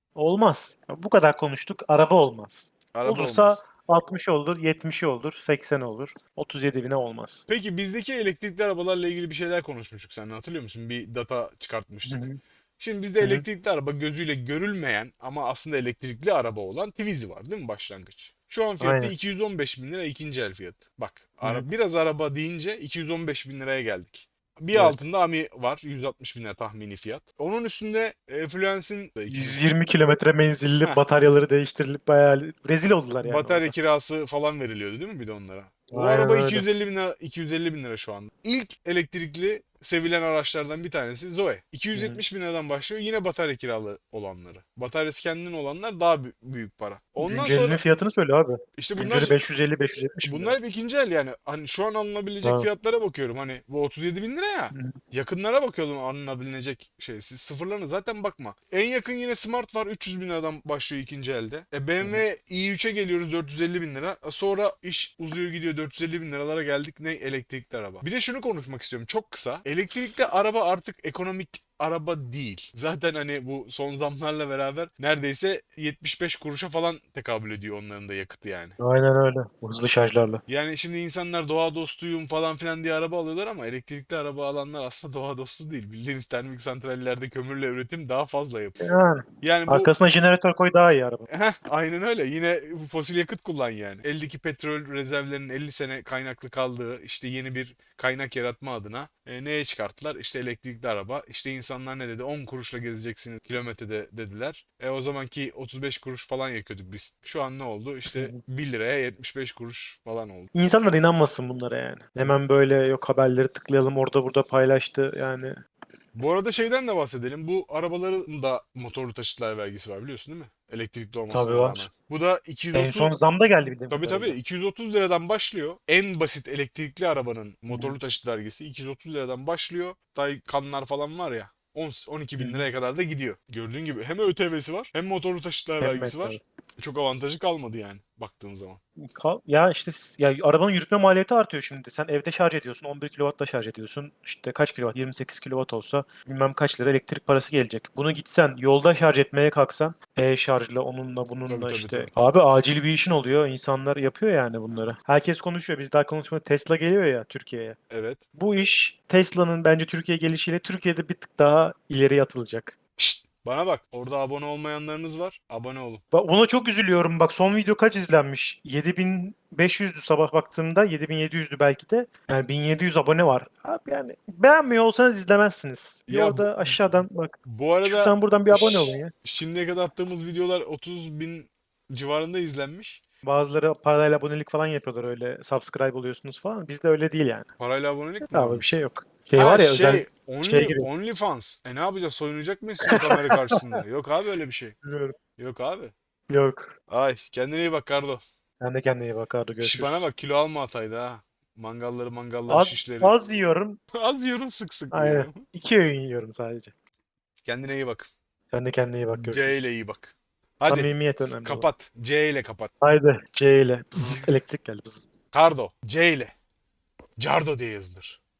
Olmaz. Bu kadar konuştuk. Araba olmaz. Araba Olursa olmaz. 60 olur, 70 olur, 80 olur. 37 bine olmaz. Peki bizdeki elektrikli arabalarla ilgili bir şeyler konuşmuştuk seninle hatırlıyor musun? Bir data çıkartmıştık. Şimdi bizde Hı hı. elektrikli araba gözüyle görülmeyen ama aslında elektrikli araba olan Twizy var değil mi başlangıç? Şu an fiyatı Aynen. 215 bin lira ikinci el fiyatı. Bak ara, biraz araba deyince 215 bin liraya geldik. Bir Evet. altında Ami var 160 bin lira tahmini fiyat. Onun üstünde e, Fluence'in de 200 120 kilometre menzilli Heh. bataryaları değiştirilip bayağı rezil oldular yani. Batarya orada. kirası falan veriliyordu değil mi bir de onlara? Aynen araba öyle. 250 bin lira, 250 bin lira şu an. İlk elektrikli sevilen araçlardan bir tanesi Zoe. 270 bin liradan başlıyor yine batarya kiralı olanları. Bataryası kendinin olanlar daha bü- büyük para. Ondan Güncelinin sonra fiyatını söyle abi. işte bunlar Günceli 550 570 bin bunlar hep ikinci el yani. Hani şu an alınabilecek Ha. fiyatlara bakıyorum. Hani bu 37 bin lira ya. Hı. Yakınlara bakıyorum alınabilecek şey. Siz sıfırlarına zaten bakma. En yakın yine Smart var 300 bin liradan başlıyor ikinci elde. E BMW i3'e geliyoruz 450 bin lira. E Sonra iş uzuyor gidiyor 450 bin liralara geldik ne elektrikli araba. Bir de şunu konuşmak istiyorum çok kısa. Elektrikli araba artık ekonomik araba değil. Zaten hani bu son zamlarla beraber neredeyse 75 kuruşa falan tekabül ediyor onların da yakıtı yani. Aynen öyle. Hızlı şarjlarla. Yani şimdi insanlar doğa dostuyum falan filan diye araba alıyorlar ama elektrikli araba alanlar aslında doğa dostu değil. Bildiğiniz termik santrallerde kömürle üretim daha fazla yapıyor. Yani Yani bu arkasına jeneratör koy daha iyi araba. Heh, aynen öyle. Yine fosil yakıt kullan yani. Eldeki petrol rezervlerinin 50 sene kaynaklı kaldığı işte yeni bir kaynak yaratma adına e, neye çıkarttılar? İşte elektrikli araba. İşte insanlar ne dedi? 10 kuruşla gezeceksiniz kilometrede dediler. E o zamanki 35 kuruş falan yakıyorduk biz. Şu an ne oldu? İşte 1 liraya 75 kuruş falan oldu. İnsanlar inanmasın bunlara yani. Hemen böyle yok haberleri tıklayalım orada burada paylaştı yani. Bu arada şeyden de bahsedelim. Bu arabaların da motorlu taşıtlar vergisi var biliyorsun değil mi? Elektrikli olmasına Tabii var. rağmen. Bu da 230 En son zam da geldi bir de. Tabii tabii 230 liradan başlıyor. En basit elektrikli arabanın motorlu taşıt vergisi 230 liradan başlıyor. Taycanlar falan var ya 10 12 bin liraya kadar da gidiyor. Gördüğün gibi hem ÖTV'si var hem motorlu taşıtlar vergisi var. Çok avantajı kalmadı yani baktığın zaman. Ya işte ya arabanın yürütme maliyeti artıyor şimdi. Sen evde şarj ediyorsun. 11 kW'da şarj ediyorsun. İşte kaç kilowatt? 28 kW olsa bilmem kaç lira elektrik parası gelecek. Bunu gitsen yolda şarj etmeye kalksan e-şarjla onunla bununla Tabii, tabii, işte. tabii. Abi acil bir işin oluyor. İnsanlar yapıyor yani bunları. Herkes konuşuyor. Biz daha konuşmadık. Tesla geliyor ya Türkiye'ye. Evet. Bu iş Tesla'nın bence Türkiye gelişiyle Türkiye'de bir tık daha ileriye atılacak. Bana bak orada abone olmayanlarınız var. Abone olun. Bak ona çok üzülüyorum. Bak son video kaç izlenmiş? 7500'dü sabah baktığımda. 7700'dü belki de. Yani 1700 abone var. Abi yani beğenmiyor olsanız izlemezsiniz. Ya orada aşağıdan bak. Bu arada Şuradan buradan bir abone olun ya. şimdiye kadar attığımız videolar 30 bin civarında izlenmiş. Bazıları parayla abonelik falan yapıyorlar öyle. Subscribe oluyorsunuz falan. Bizde öyle değil yani. Parayla abonelik mi? Abi varmış? bir şey yok. Şey Ha, var ya şey, özel. only, giriyor. OnlyFans. E ne yapacağız? Soyunacak mıyız şimdi kamera karşısında? Yok abi öyle bir şey. Bilmiyorum. Yok abi. Yok. Ay kendine iyi bak Kardo. Sen de kendine iyi bak Şş, görüşürüz. bana bak kilo alma Hatay'da ha. Mangalları mangalları Az, şişleri. az yiyorum. Az yiyorum sık sık Aynen. yiyorum. İki öğün yiyorum sadece. Kendine iyi bak. Sen de kendine iyi bak görüşürüz. C ile iyi bak. Hadi Samimiyet önemli. kapat. C ile kapat. Haydi C ile. Elektrik geldi. bzzzt. Kardo. C ile. Cardo diye yazılır.